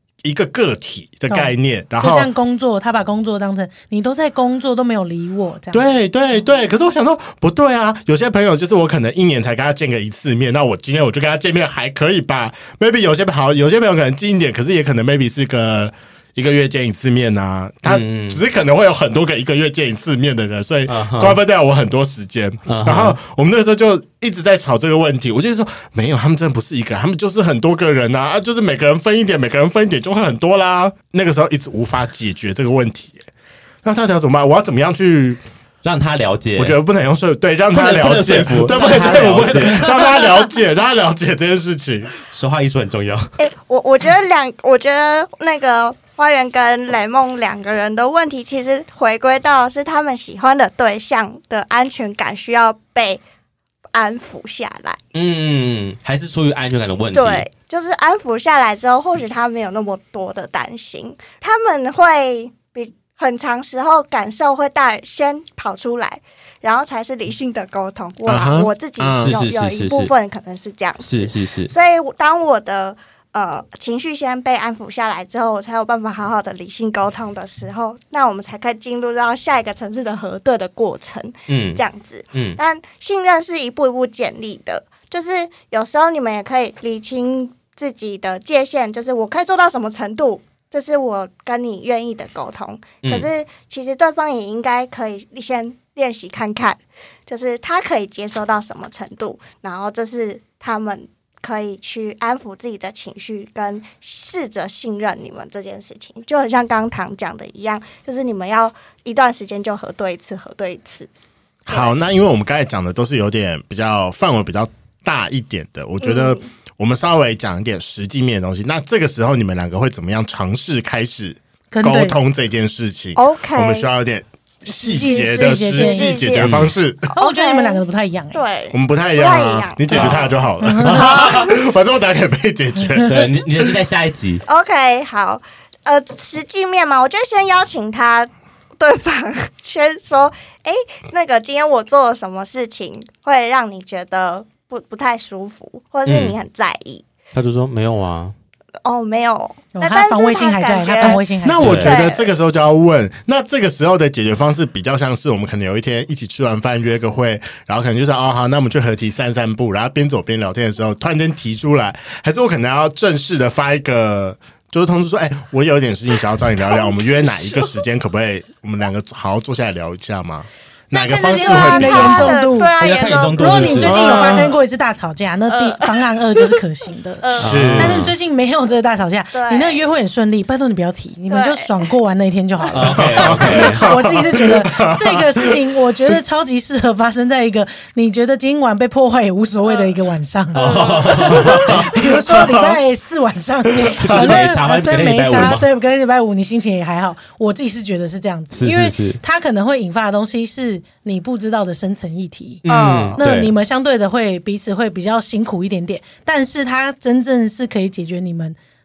一个个体的概念，然哦就后像工作，他把工作当成你都在工作都没有理我这样。对对对，可是我想说不对啊，有些朋友就是我可能一年才跟他见个一次面，那我今天我就跟他见面还可以吧？maybe 有些好，有些朋友可能近一点，可是也可能 maybe 是个。一个月见一次面呐、他嗯只是可能会有很多个一个月见一次面的人，所以啊哈瓜分掉我很多时间。啊哈然后我们那时候就一直在吵这个问题，我就说没有，他们真的不是一个，他们就是很多个人呐、啊，就是每个人分一点，每个人分一点就会很多啦。那个时候一直无法解决这个问题、那到底要怎么办？我要怎么样去让他了解，我觉得不能用说服，对，让不他能不了能解，说服对，不让能他说服，了不能让他了解，让他了解这件事情。说话艺术很重要，诶，我我觉得两，我觉得那个花园跟雷梦两个人的问题，其实回归到是他们喜欢的对象的安全感需要被安抚下来。嗯，还是出于安全感的问题，对，就是安抚下来之后，或许他没有那么多的担嗯心，他们会比很长时候感受会带先跑出来，然后才是理性的沟通。我、啊哈我自己嗯有是是有是一是部分可能是这样，嗯是是是，所以我当我的。呃，情绪先被安抚下来之后，我才有办法好好的理性沟通的时候，那我们才可以进入到下一个层次的核对的过程，嗯这样子。嗯但信任是一步一步建立的，就是有时候你们也可以理清自己的界限，就是我可以做到什么程度，这是我跟你愿意的沟通。可嗯，是其实对方也应该可以先练习看看，就是他可以接受到什么程度，然后这是他们。可以去安抚自己的情绪，跟试着信任你们这件事情，就很像刚刚唐讲的一样，就是你们要一段时间就核对一次，核对一次。好，那因为我们刚才讲的都是有点比较范围比较大一点的，我觉嗯得我们稍微讲一点实际面的东西。那这个时候你们两个会怎么样尝试开始跟沟对通这件事情？ OK，我们需要一点细节的细实节际解决方式。哦我觉得你们两个都不太一样哎、对我，们不太一样不太一啊样，你解决他的就好了， 反正我打给被解决。对你你的是在下一集， OK，好，呃，实际面嘛，我就先邀请他对方先说，哎、那个今天我做了什么事情会让你觉得不不太舒服，或者是你很在意？ 他就说没有啊，哦，没有，哦那他但的防卫是性还在，感他防觉卫性还在。那我觉得对这个时候就要问，那这个时候的解决方式比较像是我们可能有一天一起吃完饭约个会，然后可能就是哦好，那我们去合体散散步，然后边走边聊天的时候，突然间提出来，还是我可能要正式的发一个。就是通知说，哎、我有点事情想要找你聊聊，我们约哪一个时间，可不可以？我们两个好好坐下来聊一下吗？哪个方式对会啊，比那较个好严重度对啊，要看严严重度如果你是不最是近有发生过一次大吵架，那第方案二就是可行的。啊呃是但是最近没有这个大吵架对，你那个约会很顺利，拜托你不要提，你们就对爽过完那一天就好了。啊 OK OK， 我自己是觉得这个事情，我觉得超级适合发生在一个你觉得今晚被破坏也无所谓的一个晚上，哦比如说礼拜四晚 上，反没差正反正对隔天没礼拜五差嘛，对，隔天礼拜五你心情也还好。我自己是觉得是这样子，是因为是是它可能会引发的东西是你不知道的深层议题。嗯，那对你们相对的会彼此会比较辛苦一点点，但是它真正是可以解决你们